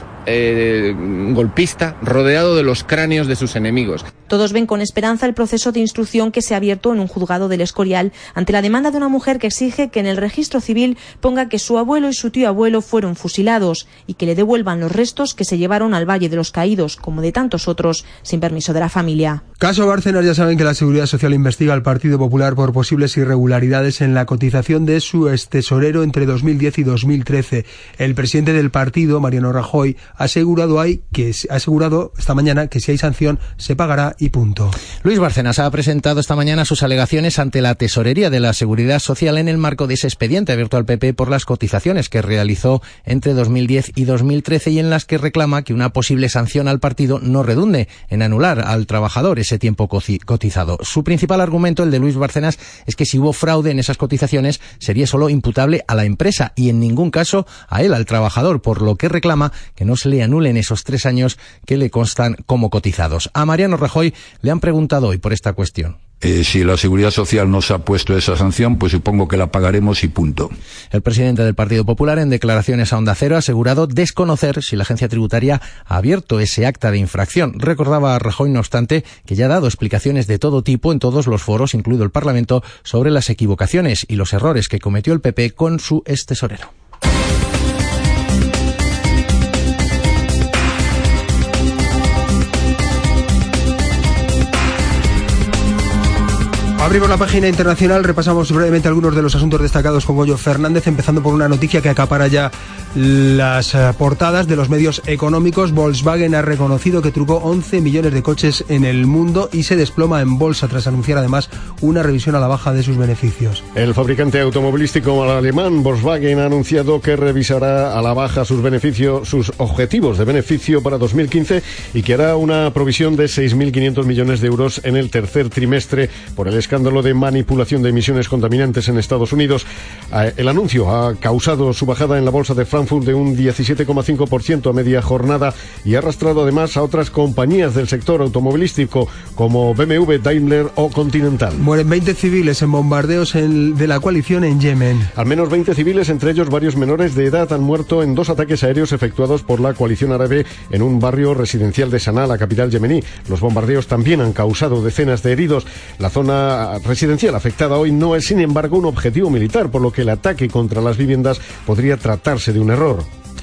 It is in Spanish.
eh, golpista rodeado de los cráneos de sus enemigos. Todos ven con esperanza el proceso de instrucción que se ha abierto en un juzgado del Escorial ante la demanda de una mujer que exige que en el registro civil ponga que su abuelo y su tío abuelo fueron fusilados y que le devuelvan los restos que se llevaron al Valle de los Caídos, como de tantos otros, sin permiso de la familia. Caso Bárcenas, ya saben que la Seguridad Social investiga al Partido Popular por posibles irregularidades en la cotización de su tesorero entre 2010 y 2013. El presidente del partido, Mariano Rajoy, asegurado, hay que, ha asegurado esta mañana que si hay sanción se pagará y punto. Luis Bárcenas ha presentado esta mañana sus alegaciones ante la Tesorería de la Seguridad Social en el marco de ese expediente abierto al PP por las cotizaciones que realizó entre 2010 y 2013 y en las que reclama que una posible sanción al partido no redunde en anular al trabajador ese tiempo cotizado. Su principal argumento, el de Luis Bárcenas, es que si hubo fraude en esas cotizaciones sería solo imputable a la empresa y en ningún caso a él, al trabajador, por lo que reclama que no se le anulen esos tres años que le constan como cotizados. A Mariano Rajoy le han preguntado hoy por esta cuestión. Eh, si la Seguridad Social nos ha puesto esa sanción, pues supongo que la pagaremos y punto. El presidente del Partido Popular, en declaraciones a Onda Cero, ha asegurado desconocer si la agencia tributaria ha abierto ese acta de infracción. Recordaba a Rajoy, no obstante, que ya ha dado explicaciones de todo tipo en todos los foros, incluido el Parlamento, sobre las equivocaciones y los errores que cometió el PP con su ex tesorero. Abrimos la página internacional, repasamos brevemente algunos de los asuntos destacados con Goyo Fernández, empezando por una noticia que acapara ya las eh, portadas de los medios económicos. Volkswagen ha reconocido que trucó 11 millones de coches en el mundo y se desploma en bolsa tras anunciar además una revisión a la baja de sus beneficios. El fabricante automovilístico alemán Volkswagen ha anunciado que revisará a la baja sus beneficios, sus objetivos de beneficio para 2015 y que hará una provisión de 6.500 millones de euros en el tercer trimestre por el escándalo escándalo de manipulación de emisiones contaminantes en Estados Unidos. Eh, el anuncio ha causado su bajada en la bolsa de Frankfurt de un 17,5% a media jornada y ha arrastrado además a otras compañías del sector automovilístico como BMW, Daimler o Continental. Mueren 20 civiles en bombardeos de la coalición en Yemen. Al menos 20 civiles, entre ellos varios menores de edad, han muerto en dos ataques aéreos efectuados por la coalición árabe en un barrio residencial de Sanaa, la capital yemení. Los bombardeos también han causado decenas de heridos. La zona residencial afectada hoy no es, sin embargo, un objetivo militar, por lo que el ataque contra las viviendas podría tratarse de un error